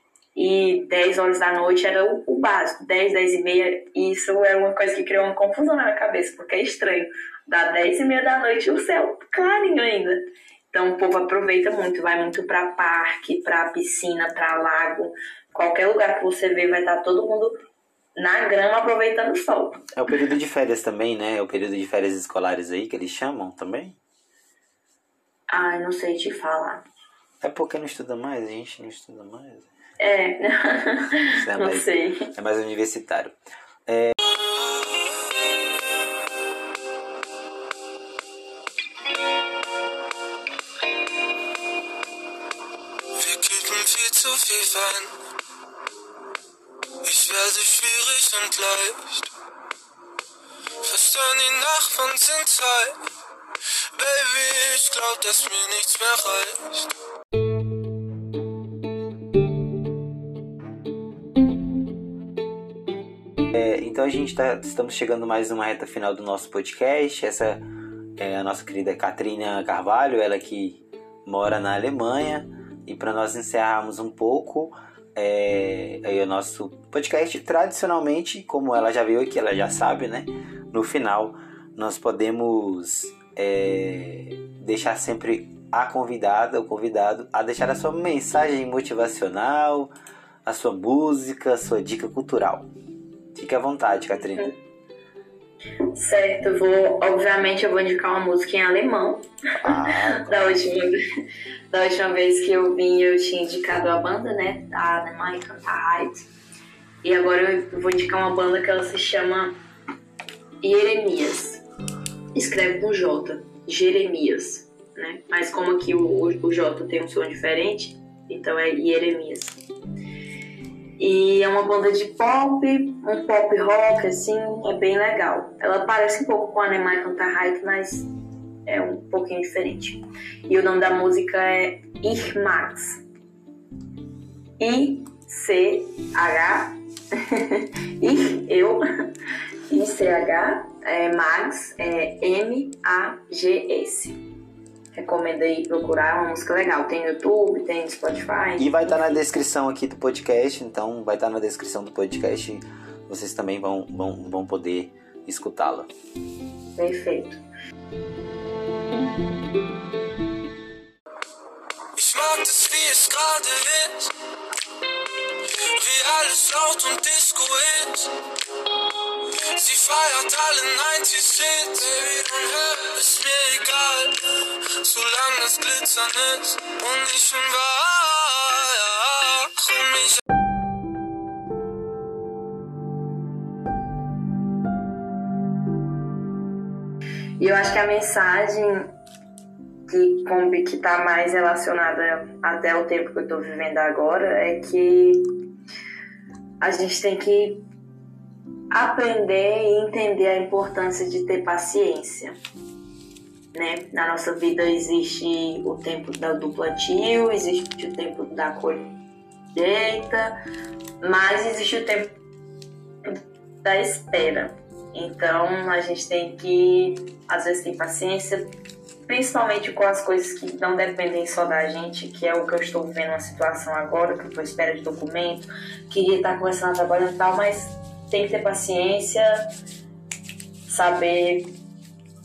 E 10 horas da noite era o, o básico, 10, 10 e meia. E isso era uma coisa que criou uma confusão na minha cabeça, porque é estranho. Dá 10 e meia da noite e o céu clarinho ainda. Então, o povo aproveita muito, vai muito pra parque, pra piscina, pra lago. Qualquer lugar que você vê, vai estar todo mundo na grama aproveitando o sol. É o período de férias também, né? É o período de férias escolares aí que eles chamam também. Ai, não sei te falar. É porque não estuda mais, a gente não estuda mais. É, Isso é não mais, sei. é mais universitário. Wir kippen viel zu viel Wein. Ich werde schwierig und leicht. An die Nachbarn sind high. Baby, ich glaub, dass mir nichts mehr reicht. Então a gente tá, estamos chegando mais numa reta final do nosso podcast. Essa é a nossa querida Katrina Carvalho, ela que mora na Alemanha. E para nós encerrarmos um pouco é, o nosso podcast, tradicionalmente, como ela já veio aqui, ela já sabe, né? No final, nós podemos é, deixar sempre a convidada, o convidado, a deixar a sua mensagem motivacional, a sua música, a sua dica cultural. Fique à vontade, Catrina. Certo, eu vou. Obviamente, eu vou indicar uma música em alemão. Ah, Da última, da última vez que eu vim, eu tinha indicado a banda, né? Da Alemanha, Cantar Heights. E agora eu vou indicar uma banda que ela se chama Jeremias. Escreve com J. Jeremias, né? Mas como aqui o, o, o J tem um som diferente, então é Jeremias. E é uma banda de pop, um pop rock, assim, é bem legal. Ela parece um pouco com a Alemanha Cantar Heights, mas é um pouquinho diferente. E o nome da música é Ich Mag's. I-C-H. Ich, eu. I-C-H. É, Mags é M-A-G-S. Recomendo aí procurar, é uma música legal. Tem no YouTube, tem no Spotify. E vai estar na descrição aqui do podcast, então vai estar na descrição do podcast. Vocês também vão, vão, vão poder escutá-la. Perfeito. Ich mag das, wie es gerade ist. Wie alles laut und Disco ist. Sie feiert alle 90s Hits. Baby. Ist mir egal, solange das Glitzern ist. Und ich E eu acho que a mensagem que combi que está mais relacionada até o tempo que eu estou vivendo agora é que a gente tem que aprender e entender a importância de ter paciência. Né? Na nossa vida existe o tempo do plantio, existe o tempo da colheita, mas existe o tempo da espera. Então a gente tem que, às vezes, ter paciência, principalmente com as coisas que não dependem só da gente, que é o que eu estou vivendo uma situação agora, que eu estou à espera de documento, queria estar começando a trabalhar e tal, mas tem que ter paciência, saber